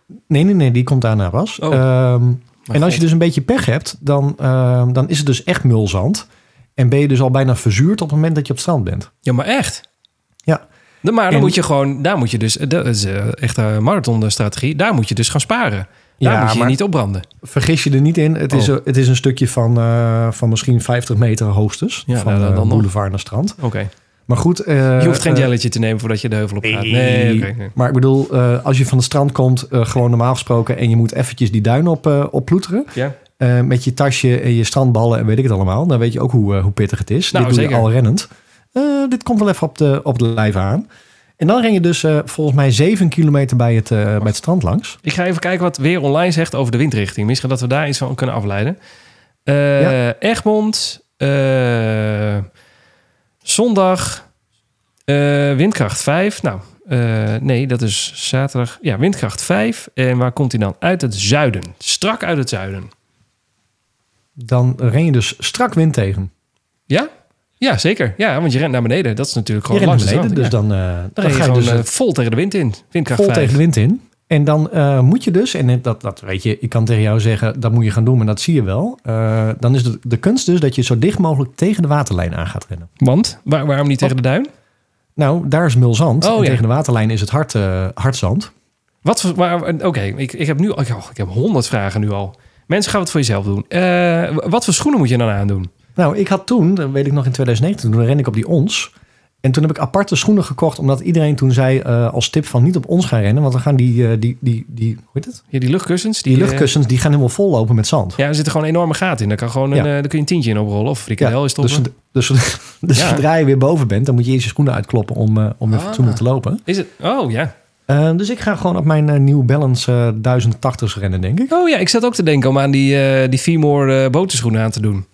Nee, nee, nee, die komt daarna pas. Oh. Ehm, en God. als je dus een beetje pech hebt, dan, ehm, dan is het dus echt mulzand. En ben je dus al bijna verzuurd op het moment dat je op het strand bent. Ja, maar echt. Ja. Dan- Maar dan En- moet je gewoon, daar moet je dus, dat is eh, echt een marathonstrategie, daar moet je dus gaan sparen. Daar Ja, moet je maar- je niet opbranden. Vergis je er niet in. Het, is, Oh. een- het is een stukje van, eh, van misschien 50 meter hoogstens. Ja, van nou, dan- eh, dan nog. boulevard naar strand. Oké. Maar goed. eh, Je hoeft geen jelletje te nemen voordat je de heuvel op gaat. Nee, oké, nee. Maar ik bedoel, eh, als je van het strand komt, eh, gewoon normaal gesproken... en je moet eventjes die duin op, eh, opploeteren... Ja. eh, met je tasje en je strandballen en weet ik het allemaal... dan weet je ook hoe, eh, hoe pittig het is. Nou, dit doe zeker. je al rennend. Eh, dit komt wel even op de, op de lijf aan. En dan ren je dus eh, volgens mij 7 kilometer bij het, eh, bij het strand langs. Ik ga even kijken wat Weer Online zegt over de windrichting. Misschien dat we daar iets van kunnen afleiden. Eh, Ja. Egmond, eh, zondag, eh, windkracht 5. Nou, eh, nee, dat is zaterdag. Ja, windkracht 5. En waar komt hij dan? Uit het zuiden. Strak uit het zuiden. Dan ren je dus strak wind tegen. Ja? Ja, zeker. Ja, want je rent naar beneden. Dat is natuurlijk Je gewoon rent naar langs beneden, de dus strand. dan, eh, Ja. Dan, dan, ga ga je je dus gewoon het eh, vol tegen de wind in. Windkracht vol 5. tegen de wind in. En dan eh, moet je dus, en dat, dat weet je, ik kan tegen jou zeggen, dat moet je gaan doen, maar dat zie je wel. Eh, dan is de, de kunst dus dat je zo dicht mogelijk tegen de waterlijn aan gaat rennen. Want? Waar- waarom niet tegen de duin? Nou, daar is mulzand. Oh, en ja. tegen de waterlijn is het hard, eh, hard zand. Wat voor, maar, oké, ik, ik heb nu al, oh, ik heb honderd vragen nu al. Mensen, gaan het voor jezelf doen. Eh, wat voor schoenen moet je dan aandoen? Nou, ik had toen, dat weet ik nog in 2019, toen ren ik op die ons. En toen heb ik aparte schoenen gekocht, omdat iedereen toen zei eh, als tip van niet op ons gaan rennen, want dan gaan die, eh, die, die, die hoe heet het? Ja, die luchtkussens. Die eh, luchtkussens, die gaan helemaal vol lopen met zand. ja, er zitten gewoon enorme gaten in. Daar, kan gewoon een, Ja. eh, daar kun je een tientje in oprollen. Of frikandel is dus, stoppen. dus, dus Ja. zodra je weer boven bent, dan moet je eerst je schoenen uitkloppen om, eh, om weer Ah. fatsoenlijk te lopen. Is het? Oh ja. Eh, dus ik ga gewoon op mijn nieuw New Balance eh, 1080's rennen, denk ik. Oh ja, ik zat ook te denken om aan die, eh die Feymour eh, boterschoenen aan te doen.